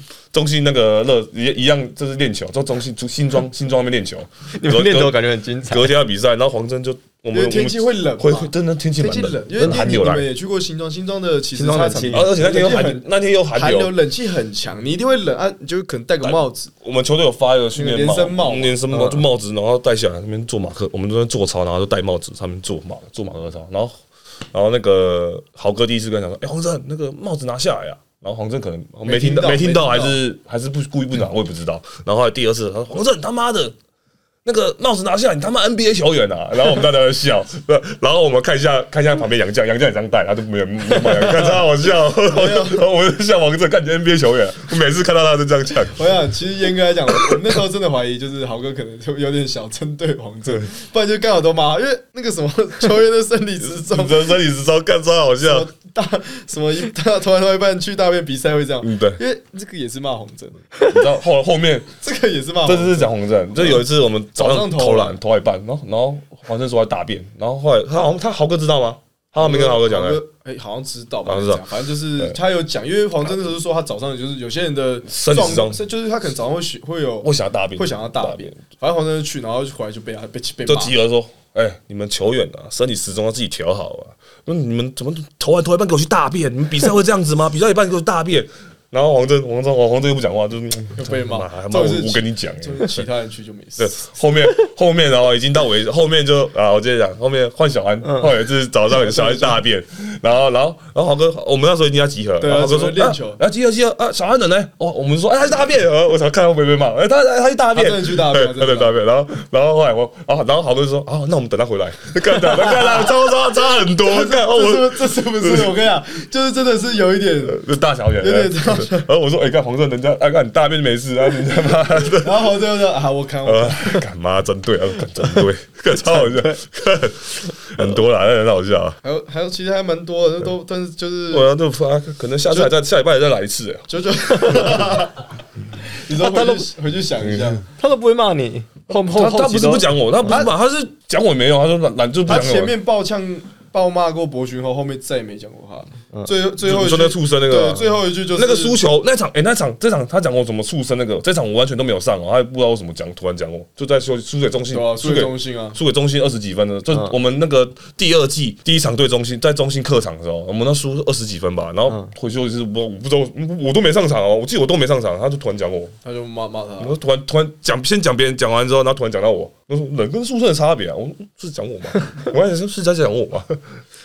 中信那个乐一一样，就是练球，就中信出新庄新庄那边练球，你们练球隔感觉很精彩。隔天要比赛，然后黄镇就我因们为天气我们会冷嘛会会真的天气天蛮气冷，因为真的寒你流你来们，也去过新庄，新庄的其实新庄它冷气场啊而且那天又冷气寒很，那天又寒寒流流，冷气很强，你一定会冷啊，你就可能戴个帽子。我们球队有发一个训练帽，连身帽嘛嗯连身帽就帽子，然后戴起来那边做马克，我们都在做操，然后就戴帽子，上面做马做马克操，然后然后那个豪哥第一次跟他讲说，哎、黄正那个帽子拿下来啊。然后黄正可能没听到，没没听听到到，还是还是不故意不拿，我也不知道。然后后来第二次，他说：“黄正，你他妈的，那个帽子拿下来，你他妈 NBA 球员啊！”然后我们大家在笑， 对然后我们看一下看一下旁边杨绛，杨绛也这样戴，他就没有没有买，看超好笑。然 后我就笑黄正，感觉 NBA 球员，我每次看到他就这样呛。我想，啊其实严格来讲，我我那时候真的怀疑，就是豪哥可能就有点小针对王者，不然就刚好都骂他，因为那个什么球员的生理时钟，你这身体是超干超好什笑么，大什么一大突然到一半去大便比赛会这样，嗯对因为这个也是骂红针，你知道后后面这个也是骂这红就是针，讲洪正，就有一次我们早哦嗯早上上投投篮篮投到一半，然后然后黄正说他大便，然后后来他好像他豪哥知道吗？他好像没跟豪哥讲豪的，哥哎，好像知道吧？好像知道反正就是他有讲，因为黄真的时候说他早上就是有些人的生理时状钟是就是他可能早上会许会有会想要大便，会想要大便，，反正黄真就去，然后就回来就被他被被就骂，集合说：“哎，你们球员啊，身体时钟要自己调好啊！那你们怎么投完投一半给我去大便？你们比赛会这样子吗？比赛一半给我去大便？” 然后黄正黄正黄黄正又不讲话，就是又被骂妈妈重我点是我跟你讲，哎就是其他人去就没事 对。，后面后面然后已经到尾， 后面就啊，我接着讲，后面换小安，嗯后来就是早上小安大便， 然后然后然后豪哥，我们那时候已经要集合，对啊然后豪哥准说备练球啊啊，集合集合啊，小安人呢？哦，我们说哎，他去大便，呃我才看到被被骂，哎，他他他去大便，他真的去大便对他真的去大便，然后然后后来我啊，然后豪哥就说啊，那我们等他回来， 干他干 他差差差很多，干哦我。这是不是？这是不是？我跟你讲，就是真的是有一点。这大小眼，有点大小然后我说：“哎，干黄正，人家哎，干你大便没事啊，人家 妈的，然后黄真就说啊，我看我呃，干妈针对啊，干针 对，干超好笑，干很多啦，那很好笑啊。还有还有，其实还蛮多的，都但是就是我要啊就发，可能下次还再下礼拜还再来一次。欸 九九，你说啊回去回去想一嗯下，他都不会骂你，后后他后他期不是都不讲我，他不是骂，他是讲我没有，他说懒懒就不他讲前我。面爆呛暴骂过博群后，后面再也没讲过他了。最最嗯后一你句说那畜生那个啊对，最后一句就是那个输球那场，哎、那场这场他讲我怎么畜生那个，这场我完全都没有上、哦，他也不知道我怎么讲，突然讲我就在输输给中信对啊，，输输给给中信啊，输给中信二十几分的，就嗯我们那个第二季第一场对中信，在中信客场的时候，我们那输二十几分吧，然后嗯回去就是我我不知道我我都没上场哦，我记得我都没上场，他就突然讲我，他就骂骂他然。后突然突然讲先讲别人，讲完之后，然后突然讲到我，我说人跟畜生的差别啊，我说是讲我吗？我还是是在讲我吗？